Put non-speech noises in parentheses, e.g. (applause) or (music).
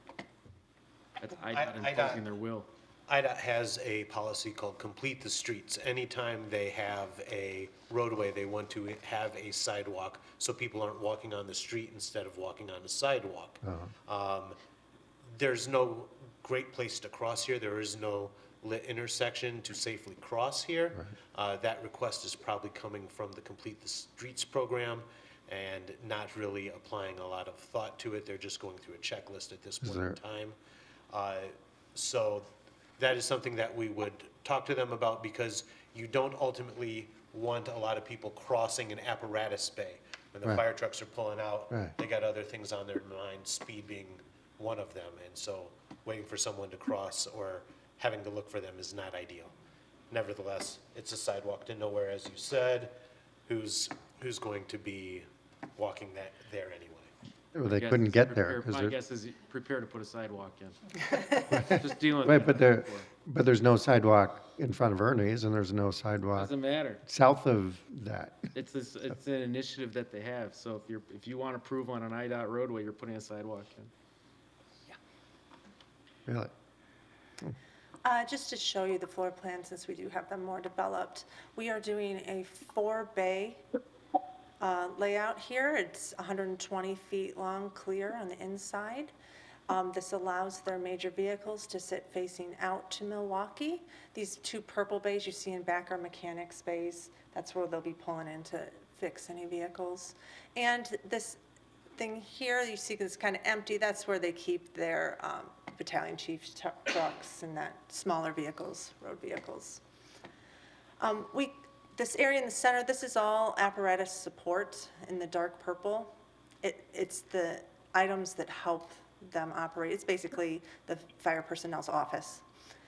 That's I- IDOT I- enforcing their will. IDOT has a policy called Complete the Streets. Anytime they have a roadway, they want to have a sidewalk, so people aren't walking on the street instead of walking on a sidewalk. Um, There's no great place to cross here, there is no lit intersection to safely cross here. Uh, That request is probably coming from the Complete the Streets program and not really applying a lot of thought to it, they're just going through a checklist at this point in there- time. Uh, So that is something that we would talk to them about because you don't ultimately want a lot of people crossing an apparatus bay. When the Right. fire trucks are pulling out, Right. they got other things on their mind, speed being one of them. And so waiting for someone to cross or having to look for them is not ideal. Nevertheless, it's a sidewalk to nowhere, as you said. Who's, who's going to be walking that there anyway? Well, They Guess couldn't is get there. prepare- 'cause My there- guess is you prepare to put a sidewalk (laughs) in. Just dealing with Right, that. but there, but there's no sidewalk in front of Ernie's and there's no sidewalk Doesn't matter. south of that. It's this, it's an initiative that they have, so if you're, if you want to prove on an IDOT roadway, you're putting a sidewalk in. Really? Uh, Just to show you the floor plan, since we do have them more developed, we are doing a four-bay uh, layout here. It's 120 feet long, clear on the inside. Um, This allows their major vehicles to sit facing out to Milwaukee. These two purple bays you see in back are mechanics bays. That's where they'll be pulling in to fix any vehicles. And this thing here, you see it's kind of empty, that's where they keep their um, battalion chief's tu- trucks and that smaller vehicles, road vehicles. Um, We, this area in the center, this is all apparatus support in the dark purple. It, it's the items that help them operate. It's basically the fire personnel's office.